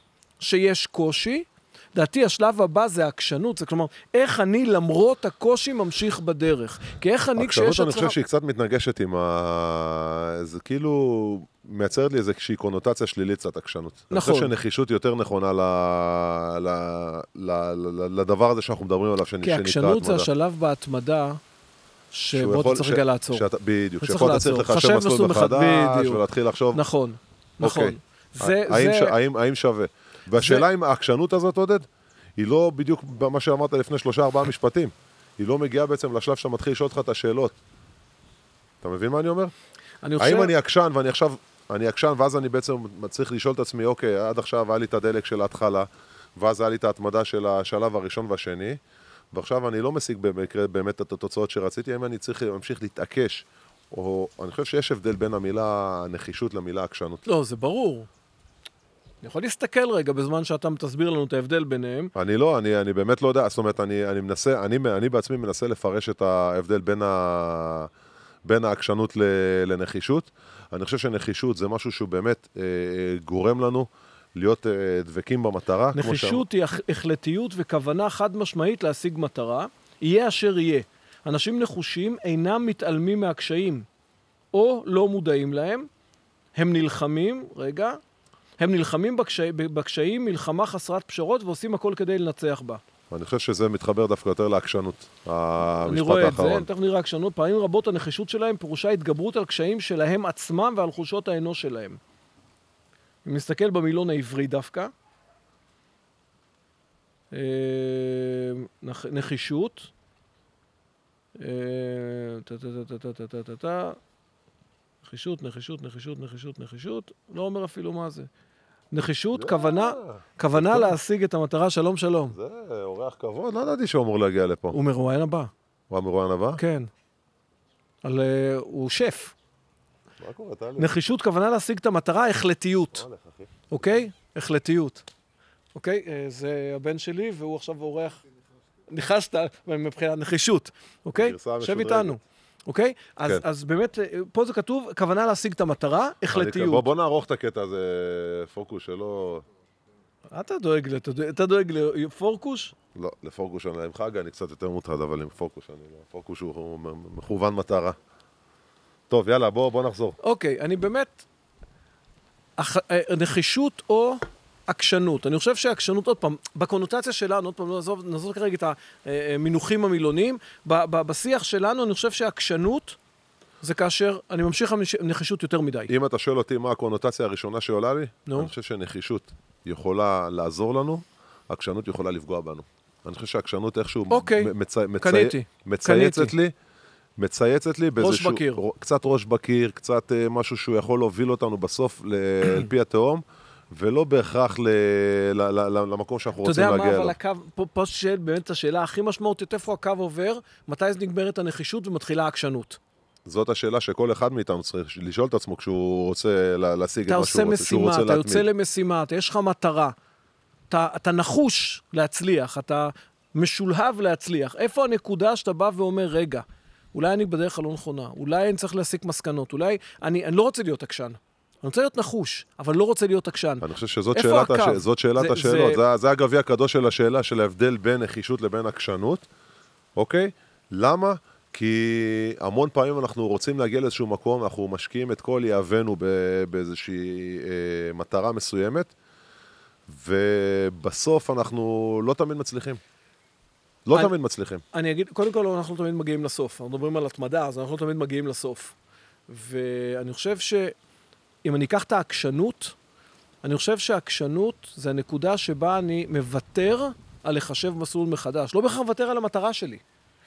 שיש קושי. דעתי, השלב הבא זה העקשנות, זה כלומר, איך אני למרות הקושי ממשיך בדרך. כי איך אני כשיש עקשנות אני הצלחה... חושב שהיא קצת מתנגשת עם ה... זה כאילו מייצרת לי איזושהי קונוטציה שלילית קצת עקשנות. אני חושב נכון. שנחישות היא יותר נכונה ל... ל... ל... ל... לדבר הזה שאנחנו מדברים עליו, שנ... כי שנקרא עקשנות זה התמדה. השלב בהתמדה, שהוא שבו אתה יכול- צריך ש- רגע לעצור. שאתה- בדיוק, אתה שפה צריך אתה צריך לעצור. לחשב חשב מסלול מסלול מחד- מחדש בדיוק. ולהתחיל לחשוב, נכון, נכון. אוקיי. זה, האם זה... ש- האם- האם שווה. והשאלה אם העקשנות הזאת, עודד, היא לא בדיוק מה שאמרת לפני שלושה ארבעה משפטים. היא לא מגיעה בעצם לשלב שאתה מתחיל לשאול אותך את השאלות. אתה מבין מה אני אומר? אני חושב... האם אני עקשן ואני עכשיו, אני עקשן ואז אני בעצם צריך לשאול את עצמי, אוקיי, עד עכשיו היה לי את הדלק של ההתחלה, ואז היה לי את ההתמדה של השלב הראשון והשני, ועכשיו אני לא משיג במקרה באמת את התוצאות שרציתי, האם אני צריך להמשיך להתעקש, או אני חושב שיש הבדל בין המילה נחישות למילה עקשנות. לא, זה ברור. אני יכול להסתכל רגע בזמן שאתה תסביר לנו את ההבדל ביניהם. אני לא, אני, אני באמת לא יודע, זאת אומרת, אני, אני מנסה, אני, אני בעצמי מנסה לפרש את ההבדל בין, ה, בין העקשנות ל, לנחישות. אני חושב שנחישות זה משהו שהוא באמת אה, גורם לנו להיות אה, דבקים במטרה. כמו שאמר- נחישות היא הח- החלטיות וכוונה חד משמעית להשיג מטרה, יהיה אשר יהיה. אנשים נחושים אינם מתעלמים מהקשיים, או לא מודעים להם, הם נלחמים, רגע, הם נלחמים בקשי, ב- בקשיים מלחמה חסרת פשרות ועושים הכל כדי לנצח בה. אני חושב שזה מתחבר דווקא יותר לעקשנות, אני המשפט רואה את זה, האחרון. תכף נראה עקשנות. פעמים רבות הנחישות שלהם פירושה התגברות על קשיים שלהם עצמם ועל חושות האנוש שלהם. אם נסתכל במילון העברי דווקא, אה, נח- נחישות אה, טה, טה, טה, טה, טה, טה, טה, טה. נחישות, נחישות, נחישות, נחישות, נחישות, לא אומר אפילו מה זה. אה, נחישות, כוונה, כוונה להשיג את המטרה, שלום שלום. זה אורח כבוד, לא ידעתי שהוא אמור להגיע לפה. הוא מרואיין הבא, הוא המרואיין הבא? כן. על, אה, הוא שף. מה קורה, טלי? נחישות, כוונה להשיג את המטרה, החלטיות, הולך, אחי. אוקיי? החלטיות. אוקיי? אה, זה הבן שלי, והוא עכשיו אורח... נכנסת מבחינת נחישות, אוקיי? הגרסה שב המשודרגת. איתנו, אוקיי? אז, כן. אז באמת, אה, פה זה כתוב, כוונה להשיג את המטרה, אני- בוא- החלטיות. בוא נערוך את הקטע הזה, פוקוס שלא... אתה דואג, ל- אתה דואג- אתה דואג לפורקוש? לא, לפוקוס אני עם חגה, אני קצת יותר מוטרד, אבל עם פוקוס אני לא. פוקוס הוא- הוא מ- מכוון מטרה. טוב, יאללה, בוא בוא נחזור. אוקיי, אני באמת... הח... אה, נחישות או עקשנות. אני חושב שעקשנות, עוד פעם, בקונוטציה שלנו, עוד פעם, לא נעזוב, נעזוב כרגע את המינוחים המילוניים, ב- ב- בשיח שלנו אני חושב שעקשנות זה כאשר אני ממשיך עם נש- נחישות יותר מדי. אם אתה שואל אותי מה הקונוטציה הראשונה שעולה לי, נו. אני חושב שנחישות יכולה לעזור לנו, עקשנות יכולה לפגוע בנו. אני חושב שעקשנות איכשהו אוקיי, מ- מצי- מצי- קניתי, מצייצת קניתי. לי, מצייצת לי באיזשהו... בקיר. ר- קצת ראש בקיר, קצת אה, משהו שהוא יכול להוביל אותנו בסוף ל- אל פי התהום, ולא בהכרח ל- ל- ל- ל- למקום שאנחנו אתה רוצים יודע להגיע אליו. מה, אבל הקו, פה, פה שואל באמת השאלה הכי משמעותית, איפה הקו עובר, מתי זה נגמרת הנחישות ומתחילה העקשנות. זאת השאלה שכל אחד מאיתנו צריך לשאול את עצמו כשהוא רוצה לה- להשיג את אתה מה שהוא עושה רוצה, שהוא משימה, רוצה אתה יוצא להתמיד. למשימה, אתה- יש לך מטרה. אתה, אתה נחוש להצליח, אתה משולהב להצליח. איפה הנקודה שאתה בא ואומר, רגע, אולי אני בדרך הלא נכונה, אולי אני צריך להסיק מסקנות, אולי... אני, אני לא רוצה להיות עקשן. אני רוצה להיות נחוש, אבל לא רוצה להיות עקשן. אני חושב שזאת איפה שאלת, הקו? הש... זאת שאלת זה- השאלות, זה- זה, זה הגביע הקדוש של השאלה של ההבדל בין נחישות לבין עקשנות, אוקיי? למה? כי המון פעמים אנחנו רוצים להגיע לאיזשהו מקום, אנחנו משקיעים את כל יהבנו ב- באיזושהי אה, מטרה מסוימת, ובסוף אנחנו לא תמיד מצליחים. לא אני- תמיד מצליחים. אני אגיד, קודם כל, אנחנו לא תמיד מגיעים לסוף. אנחנו מדברים על התמדה, אז אנחנו לא תמיד מגיעים לסוף. ואני חושב שאם אני אקח את העקשנות, אני חושב שהעקשנות זה הנקודה שבה אני מוותר על לחשב מסלול מחדש. לא בהכרח מוותר על המטרה שלי,